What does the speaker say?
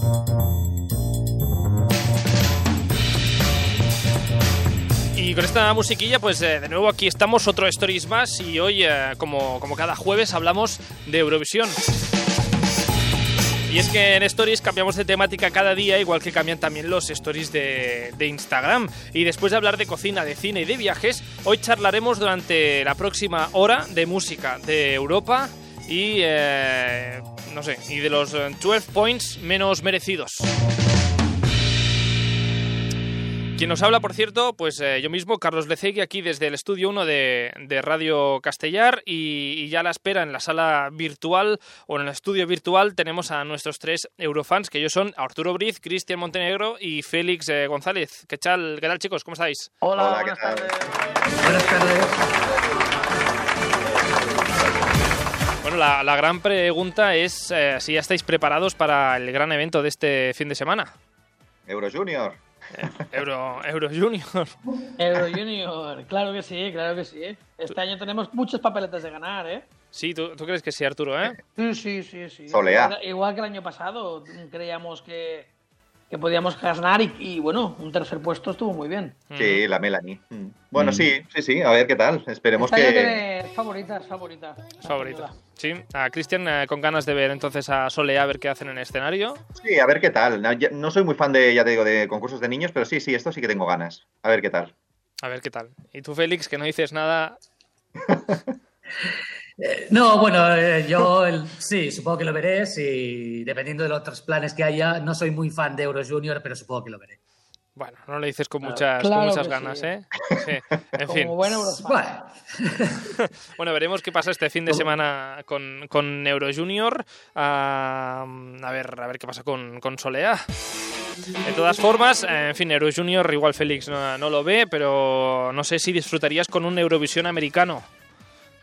Y con esta musiquilla, pues eh, de nuevo aquí estamos, otro Stories más, y hoy, eh, como, como cada jueves, hablamos de Eurovisión. Y es que en Stories cambiamos de temática cada día, igual que cambian también los Stories de, Instagram. Y después de hablar de cocina, de cine y de viajes, hoy charlaremos durante la próxima hora de música de Europa y, eh, no sé, y de los eh, 12 points menos merecidos. Quien nos habla, por cierto, pues eh, yo mismo, Carlos Lecegui, aquí desde el estudio 1 de, de Radio Castellar y, y ya a la espera en la sala virtual o en el estudio virtual tenemos a nuestros tres eurofans, que ellos son Arturo Briz, Cristian Montenegro y Félix eh, González. ¿Qué tal, ¿Qué tal, chicos? ¿Cómo estáis? Hola, Hola, ¿qué buenas tal? tardes. Buenas tardes. Bueno, la, la gran pregunta es eh, si ya estáis preparados para el gran evento de este fin de semana. Euro Junior. Euro, Euro Junior. Euro Junior, claro que sí, claro que sí. Este año tenemos muchas papeletas de ganar, ¿eh? Sí, ¿tú, tú crees que sí, Arturo, ¿eh? Sí, sí, sí. sí. Igual, igual que el año pasado, creíamos que, que podíamos ganar y, y, bueno, un tercer puesto estuvo muy bien. Sí, la Melanie. Mm. Bueno, Mm. sí, sí, sí. A ver qué tal. Esperemos que. favoritas, favoritas. Es favorito. Sí, a Cristian eh, con ganas de ver entonces a Solea a ver qué hacen en el escenario. Sí, a ver qué tal. No, no soy muy fan de, ya te digo, de concursos de niños, pero sí, sí, esto sí que tengo ganas. A ver qué tal. A ver qué tal. Y tú, Félix, que no dices nada. Eh, No, bueno, eh, yo el- sí, supongo que lo veré. Sí, dependiendo de los otros planes que haya. No soy muy fan de Euro Junior, pero supongo que lo veré. Bueno, no lo dices con Claro, muchas, con ganas, sí. ¿eh? Sí. En Como fin. buen Eurofan. Bueno, Bueno, veremos qué pasa este fin de semana con, con Euro Junior. Ah, a ver, a ver qué pasa con, con Solea. De todas formas, en fin, Euro Junior igual Félix no, no lo ve, pero no sé si disfrutarías con un Eurovisión americano.